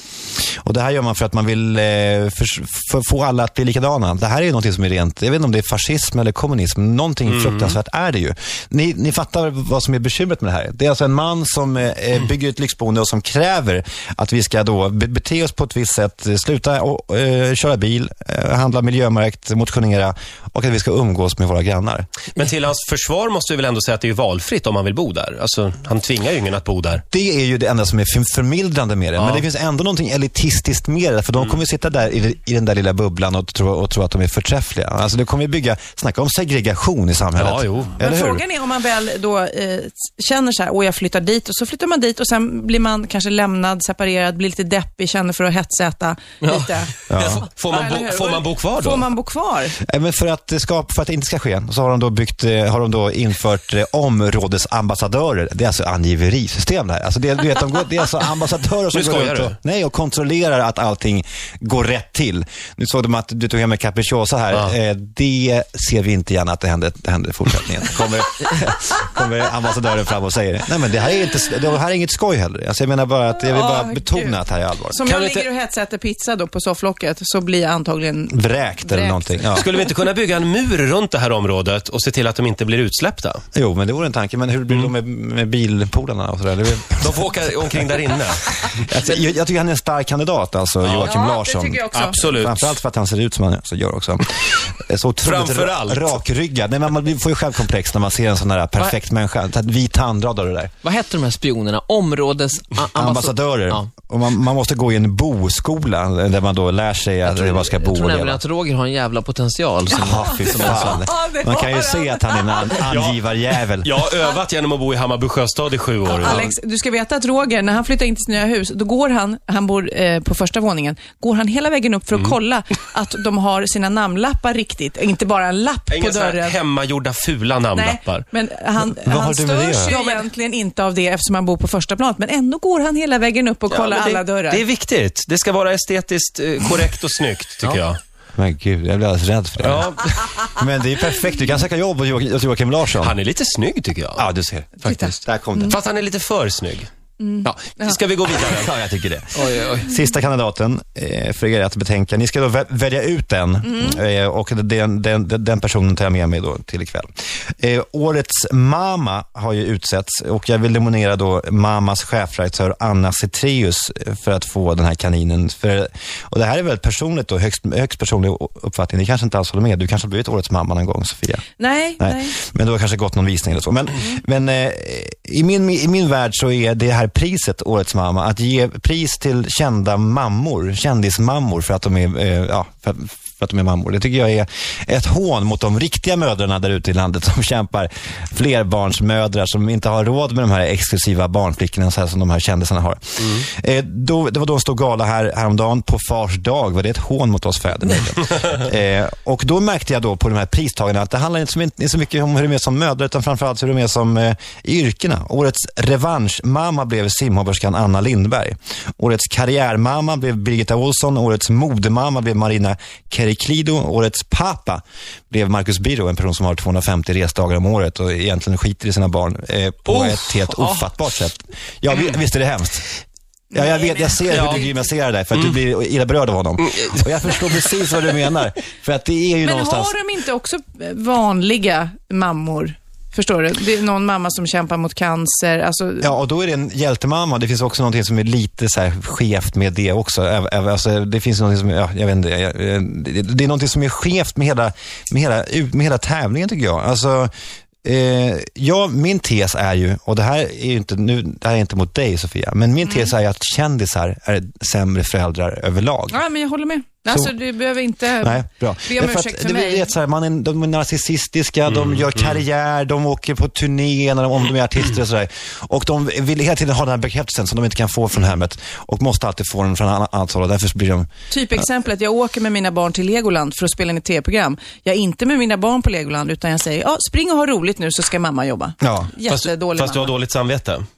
Och det här gör man för att man vill eh, förs- f- få alla att bli likadana. Det här är ju någonting som är rent, jag vet inte om det är fascism eller kommunism, någonting fruktansvärt är det ju. Ni, ni fattar vad som är bekymret med det här. Det är alltså en man som eh, eh, bygger ett lyxboende och som kräver att vi ska då be- bete oss på ett visst sätt, eh, sluta och, eh, köra bil, eh, handla miljömärkt, motionera och att vi ska umgås med våra grannar. Men till hans försvar måste vi väl ändå säga att det är valfritt om man vill bo där. Alltså, han tvingar ju ingen att bo där. Det är ju det enda som är för- förmildrande med det. Men det finns ändå någonting elitistiskt med det. För Mm. de kommer ju sitta där i, i den där lilla bubblan och tro, och tro att de är förträffliga. Alltså det kommer ju bygga, snacka om segregation i samhället. Ja, jo. Eller Men hur? frågan är om man väl då eh, känner så här, åh jag flyttar dit och så flyttar man dit och sen blir man kanske lämnad, separerad, blir lite deppig, känner för att hetsäta lite. Får, man Ja, eller bo, hur? får man bo kvar då? Får man bo kvar? Eh, Men för att, det ska, för att det inte ska ske så har de då, byggt, eh, har de då infört eh, områdesambassadörer. Det är alltså angiverisystem det här. Alltså det, du vet, de går, det är alltså ambassadörer som Nu går skojar runt och, du. nej, och kontrollerar att allting går rätt till. Nu såg de att du tog hem en capricciosa här. Ja. Eh, Det ser vi inte gärna att det händer, det händer i fortsättningen. Kommer, kommer ambassadören fram och säger nej men det här är, inte, det här är inget skoj heller. Alltså jag menar bara att jag vill bara Åh, betona Gud. att det här är allvar. Så om Kan jag vi ligger inte- och hetsäter pizza då på sofflocket så blir jag antagligen... Vräkt eller Vräkt. någonting. Ja. Skulle vi inte kunna bygga en mur runt det här området och se till att de inte blir utsläppta? Jo, men det vore en tanke. Men hur blir det då med, med bilpolarna och sådär? Det är väl- De får åka omkring där inne. Alltså, jag, jag tycker han är en stark kandidat, alltså Joakim Ja, det Larsson. tycker jag också. Absolut. Framförallt för att han ser ut som han alltså, gör också. Så otroligt Framförallt. ra- rakryggad. Nej, men man blir- får ju självkomplex när man ser en sån här perfekt människa. Så här Vit tandrad och det där. Vad hette de här spionerna? Områdes... a- ambassad- Ambassadörer. Ja. Och man, man måste gå i en boskola eh, där man då lär sig att man ska bo Jag tror och nämligen leva. att Roger har en jävla potential. Som... Ja, fy fan. Ja, det Man kan ju har se han. att han är en an- angivarjävel. Jag har övat genom att bo i Hammarby sjöstad i sju år. Alex, du ska veta att Roger, när han flyttar in till sitt nya hus, då går han, han bor eh, på första våningen, går han hela vägen upp för Mm. att kolla att de har sina namnlappar riktigt, inte bara en lapp på Inga såna här dörren. hemmagjorda fula Nej, namnlappar. men han, har han du med det att störs ju göra? egentligen inte av det eftersom han bor på första planet, men ändå går han hela vägen upp och Ja, kollar men det, alla dörrar. Det är viktigt. Det ska vara estetiskt eh, korrekt och snyggt, tycker jag. Men gud, jag blir alldeles rädd för det. Ja, Men det är ju perfekt. Du kan söka jobb hos Joakim, hos Joakim Larsson. han är lite snygg, tycker jag. Ja, du ser. Faktiskt. Mm. Där kom det. Fast han är lite för snygg. Mm. Ja. Ska vi gå vidare? Ja, jag tycker det. Oj, oj, oj. Sista kandidaten eh, för er att betänka. Ni ska då vä- välja ut en Mm. eh, och den, den, den- den personen tar jag med mig då till ikväll. Eh, årets Mama har ju utsetts och jag vill nominera då Mamas chefredaktör Anna Cetreus för att få den här kaninen. För, och det här är väldigt personligt då, högst, högst personlig o- uppfattning. Ni kanske inte alls håller med. Du kanske har blivit Årets Mamma någon gång, Sofia? Nej, nej. Nej. Men du har kanske gått någon visning eller så. Men, men eh, i, min, i min värld så är det här priset, Årets mamma, att ge pris till kända mammor, kändismammor för att de är, eh, ja, för, för att de är mammor. Det tycker jag är ett hån mot de riktiga mödrarna där ute i landet som kämpar. Flerbarnsmödrar som inte har råd med de här exklusiva barnflickorna så här som de här kändisarna har. Eh, då, det var då en stor gala här, häromdagen. På fars dag var det ett hån mot oss fäder. möjligen. eh, och då märkte jag då på de här pristagarna att det handlar inte så, inte så mycket om hur de är som mödrar utan framförallt hur de är som eh, i yrkena. Årets revanschmamma blev simhopperskan Anna Lindberg. Årets karriärmamma blev Birgitta Olsson. Årets modemamma blev Marina Ker- Clido, årets papa, blev Marcus Biro, en person som har 250 resdagar om året och egentligen skiter i sina barn eh, på Oh, ett helt ah. ofattbart sätt. Ja, vi- visst är det hemskt? Ja, jag vet, jag ser hur Ja. du grimaserar där, för att du Mm. blir illa berörd av honom. Och jag förstår precis vad du menar, för att det är ju Men någonstans... har de inte också eh, vanliga mammor? Förstår du? Det är någon mamma som kämpar mot cancer. Alltså, Ja, och då är det en hjältemamma. Det finns också någonting som är lite så här skevt med det också. Ä- ä- Alltså, det finns någonting som, ja, jag vet inte, jag- eh, det- det är någonting som är skevt med hela, med hela, ut- med hela tävlingen tycker jag. Alltså, eh, ja, min tes är ju, och det här är ju inte, nu, det här är inte mot dig Sofia, men Mm. min tes är ju att kändisar är sämre föräldrar överlag. ja, men jag håller med. Alltså, du behöver inte Nej, bra. be om Det är ursäkt för, det, mig. Vet, så här, man är, de är narcissistiska, de gör karriär, de åker på turné när de, om de är artister och sådär. Och de vill hela tiden ha den här bekräftelsen som de inte kan få från hemmet och måste alltid få den från annat annat håll och därför så blir de... Typexemplet, jag åker med mina barn till Legoland för att spela in ett tv-program. Jag är inte med mina barn på Legoland utan jag säger, ja, spring och ha roligt nu så ska mamma jobba. Ja. Fast, Jättedålig fast du har mamma. dåligt samvete?